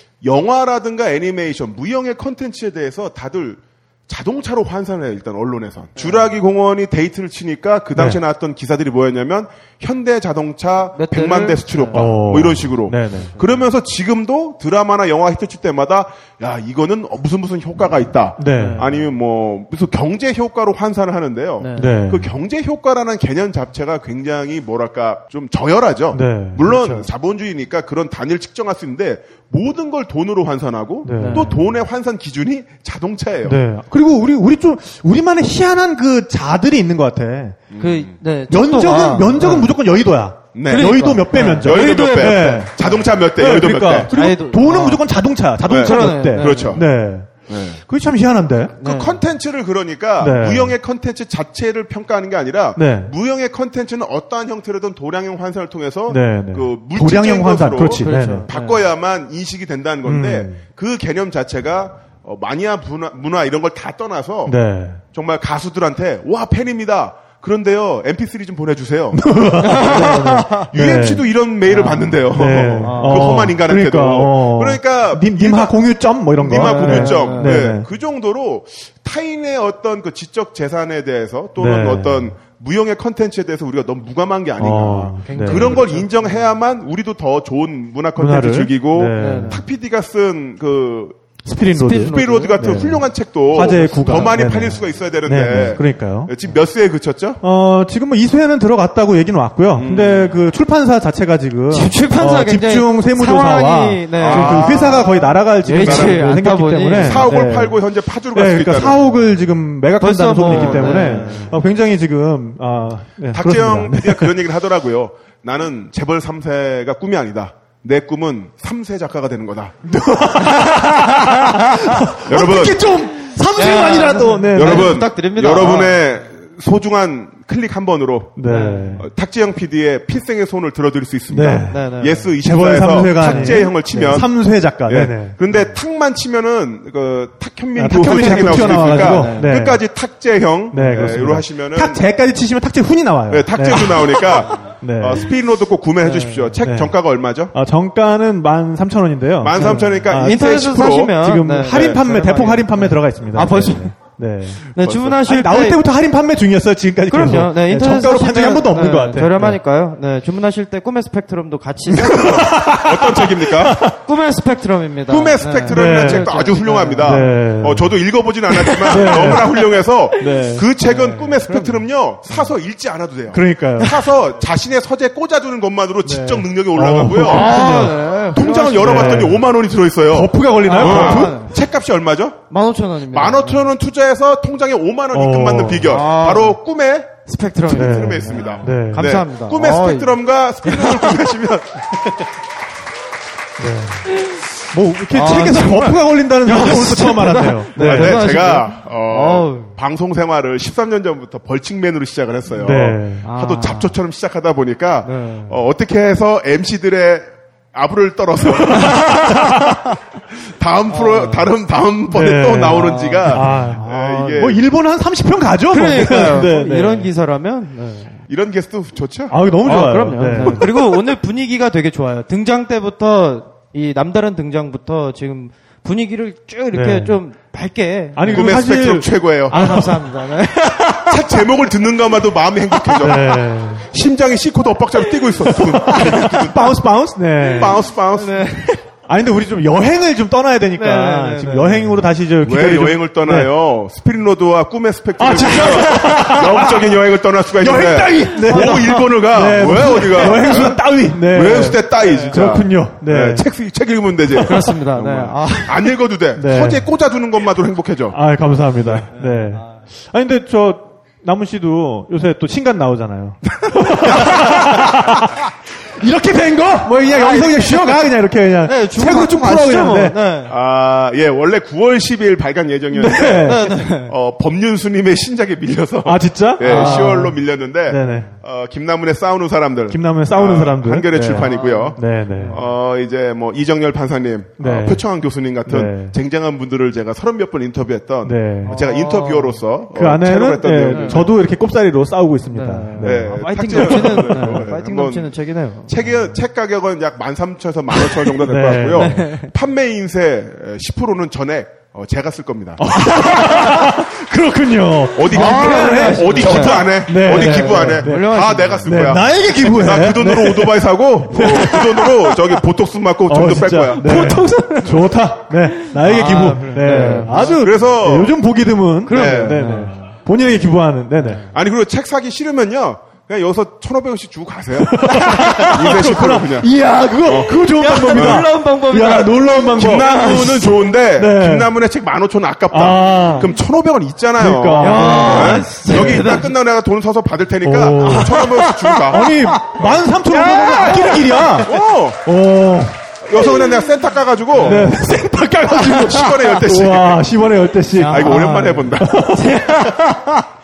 영화라든가 애니메이션 무형의 컨텐츠에 대해서 다들 자동차로 환산을 해요 일단 언론에선 주라기 공원이 데이트를 치니까 그 당시에 네. 나왔던 기사들이 뭐였냐면 현대 자동차 몇 100만 대 대를? 수출효과 네. 뭐 이런 식으로 네네. 그러면서 지금도 드라마나 영화 히트칠 때마다 야 이거는 어, 무슨 무슨 효과가 있다 네. 아니면 뭐 무슨 경제 효과로 환산을 하는데요 네. 네. 그 경제 효과라는 개념 자체가 굉장히 뭐랄까 좀 저열하죠. 네, 물론 그렇죠. 자본주의니까 그런 단위를 측정할 수 있는데 모든 걸 돈으로 환산하고 네. 또 돈의 환산 기준이 자동차예요. 네. 그리고 우리 우리 좀 우리만의 희한한 그 자들이 있는 것 같아. 그, 네. 면적은 척도가- 면적은 네. 무조건 여의도야. 네. 그러니까. 여의도 몇 배 면적. 여의도 몇 배, 네. 자동차 몇 대, 네, 여의도 그러니까 몇 대. 그리고 아이도- 돈은 아. 무조건 자동차야. 자동차 네. 몇 대. 그러네. 그렇죠. 네. 네. 그게 참 희한한데. 그 네. 컨텐츠를 그러니까 네. 무형의 컨텐츠 자체를 평가하는 게 아니라 네. 무형의 컨텐츠는 어떠한 형태로든 도량형 환산을 통해서 네, 네. 그 물질적인 도량형 환산. 것으로 그렇지. 네, 그렇죠. 네. 바꿔야만 인식이 된다는 건데 음. 그 개념 자체가 어, 마니아 문화, 문화 이런 걸 다 떠나서 네. 정말 가수들한테 와 팬입니다. 그런데요 MP3 좀 보내주세요. UMC도 이런 메일을 받는데요. 네. 그 어, 험한 인간한테도. 그러니까, 어. 그러니까 님, 님하 공유점 뭐 이런 거. 님하 네. 공유점. 네. 네. 그 정도로 타인의 어떤 그 지적 재산에 대해서 또는 네. 어떤 무형의 컨텐츠에 대해서 우리가 너무 무감한 게 아닌가. 어, 네. 그렇죠. 그런 걸 인정해야만 우리도 더 좋은 문화 컨텐츠 문화를. 즐기고 네. 탁 PD가 그렇죠. 쓴그 스피릿 로드. 스피로드 같은 네. 훌륭한 책도 화제의 구간. 더 많이 네네. 팔릴 수가 있어야 되는데 네, 네. 그러니까요. 지금 몇 세에 그쳤죠? 어, 지금 뭐 2수에는 들어갔다고 얘기는 왔고요. 근데 그 출판사 자체가 지금 지금 출판사가 어, 굉장히 집중 세무조사와 상황이, 네. 지금 그 회사가 거의 날아갈 지금 예측이 안 생겼기 가보니 때문에 사옥을 네. 팔고 현재 파주로 갈 네, 수도 그러니까 있다는 사옥을 지금 매각한다는 벌써 뭐, 소문이 있기 때문에 네. 어, 굉장히 지금 아, 네, 닥재영 그렇습니다. PD가 그런 얘기를 하더라고요. 나는 재벌 3세가 꿈이 아니다. 내 꿈은 3세 작가가 되는 거다. 여러분, 좀 삼세만이라도 네, 네. 여러분, 뭐 부탁드립니다. 여러분의 소중한 클릭 한 번으로 네. 어, 탁재영 PD의 필생의 손을 들어드릴 수 있습니다. 네. 네, 네. 예스 재벌 24에서 3세가 아닌 탁재형을 치면 삼세 작가. 예. 네, 네. 그런데 탁만 치면은 그 탁현민 아, 부 탁현민 소장이 나올 수 자꾸 있으니까 튀어나와가지고. 네. 끝까지 탁재형 네, 예, 그렇습니다. 로 하시면은 탁재까지 치시면 탁재 훈이 나와요. 예, 탁재도 나오니까 어, 네. 스피인로드 꼭 구매해 주십시오. 책 네. 정가가 얼마죠? 아, 정가는 13,000원인데요. 13,000원이니까 아, 인터넷에서 사시면 지금 네, 할인 네, 판매 저렴하게. 대폭 할인 판매 들어가 있습니다. 아, 벌써? 네. 네. 네. 네, 주문하실 아니, 때 나올 때부터 할인 판매 중이었어요. 지금까지 그럼요. 계속. 네, 인터넷 네, 정가로 판 적이 한 번도 없는 것 같아요. 저렴하니까요. 네, 주문하실 때 꿈의 스펙트럼도 같이. 어떤 책입니까? 꿈의 스펙트럼입니다. 네. 꿈의 스펙트럼이라는 책도 아주 훌륭합니다. 네. 어, 저도 읽어보진 않았지만 너무나 훌륭해서 네. 그 책은 꿈의 스펙트럼요 사서 읽지 않아도 돼요. 그러니까요. 사서 자신의 서재에 꽂아주는 것만으로 지적 능력이 올라가고요. 아, 네. 통장을 열어봤더니 5만 원이 들어있어요. 버프가 걸리나요? 어, 버프? 그 책값이 얼마죠? 15,000원입니다. 15,000원 은 투자해서 통장에 5만 원 입금 어. 받는 비결. 네. 아. 바로 꿈의 스펙트럼입니다. 스펙트럼에 있습니다. 네. 감사합니다. 꿈의 어이. 스펙트럼과 스펙트럼을 구매하시면 뭐, 이렇게 아, 책에서 버프가 걸린다는 사실 오늘 또 처음 알았네요. 네, 아, 네, 대단하시네요. 제가 어, 어우. 방송 생활을 13년 전부터 벌칙맨으로 시작을 했어요. 네. 하도 아. 잡초처럼 시작하다 보니까 네. 어, 떻게 해서 MC들의 아부를 떨어서 다음 프로 다른 다음 번에 아. 네. 또 나오는지가 아. 예, 이게 뭐, 일본 한 30편 가죠? 뭐. 그러니까요. 네, 네. 이런 기사라면. 네. 이런 게스트 좋죠. 아, 너무 좋아요. 아, 그럼요. 네. 네. 그리고 오늘 분위기가 되게 좋아요. 등장 때부터 이 남다른 등장부터 지금 분위기를 쭉 이렇게 네. 좀 밝게. 네. 아니, 그리고 꿈의 사실. 스펙트럼 최고예요. 아 감사합니다. 네. 책 제목을 듣는 것만도 마음이 행복해져. 네. 심장이 C코드 엇박자로 뛰고 있었어. 바운스, 바운스? 네. 바운스 바운스. 아니, 근데 우리 좀 여행을 좀 떠나야 되니까. 네, 네, 네, 지금 네. 여행으로 다시 저 네. 왜 기다리 좀- 여행을 떠나요? 스피릿로드와 꿈의 스펙트럼. 아, 진짜? 영적인 여행을 떠날 수가 있는데. 여행 따위! 네. 뭐 일본을 가? 네, 왜 무슨 어디가? 여행수단 따위! 네. 왜 수대 따위 진짜. 그렇군요. 네. 네, 책, 쓰- 책 읽으면 되지. 그렇습니다. 네. 아, 안 읽어도 돼. 네. 서재에 꽂아두는 것만으로 행복해져. 아, 감사합니다. 네. 아니 근데 저 남은 씨도 요새 또 신간 나오잖아요. 이렇게 된 거? 뭐 그냥 여기서 그냥 쉬어가 그냥 이렇게 그냥 네, 주문 책으로 쭉 풀어 아시죠, 그냥. 뭐. 네. 네. 아, 예, 원래 9월 10일 발간 예정이었는데, 네. 어, 법륜스님의 신작에 밀려서, 아 진짜? 예, 아. 10월로 밀렸는데, 네네. 어, 김남문의 싸우는 사람들. 김남훈의 싸우는 아, 사람들. 한겨레 네. 출판이고요. 네, 네. 어, 이제 뭐 이정열 판사님, 네. 어, 표창환 교수님 같은 네. 쟁쟁한 분들을 제가 서른 몇 번 인터뷰했던 네. 어, 제가 인터뷰어로서 그 어, 안에는 했던 네, 내용들. 저도 이렇게 꼽사리로 싸우고 있습니다. 네. 네. 네, 파이팅 탁재영 넘치는 선수. 네. 네, 파이팅 한번 넘치는 책이네요. 책의 책 가격은 약 13,000에서 15,000 정도 될 것 네. 같고요. 판매 인세 10%는 전액 어, 제가 쓸 겁니다. 아, 그렇군요. 어디 기부 안 해? 어디 기부 안 해? 아, 네, 어디 네, 기부 안 네, 해? 네. 다 내가 쓸 네, 거야. 나에게 기부해. 나 그 돈으로 오토바이 사고 어, 그 돈으로 저기 보톡스 맞고 어, 그 정도 뺄 진짜. 거야. 네. 좋다. 네. 나에게 기부. 네. 아주 그래서- 네, 요즘 보기 드문 어. 그럼요. 아. 네, 네. 본인에게 기부하는 네, 네. 아니 그리고 책 사기 싫으면요. 그냥 여기서 1,500원씩 주고 가세요. 인세 10% 그냥. 어. 이야, 그거, 그거 좋은 방법이다. 놀라운 방법이다. 이야, 놀라운 방법. 김나무는 좋은데 네. 김나무의 책 15,000원 아깝다. 아. 그럼 1,500원 있잖아요. 그러니까. 야, 네? 여기 이따 끝나고 내가 돈 서서 받을 테니까 오. 1,500원씩 주고 가. 아니, 만 삼천 원 아끼는 길이야. 어. 오, 여기서 그냥 내가 센터 까가지고 네. 센터 깔아주고. 10원에 열대씩 와, 10원에 열대씩 아 이거 오랜만에 아, 해본다.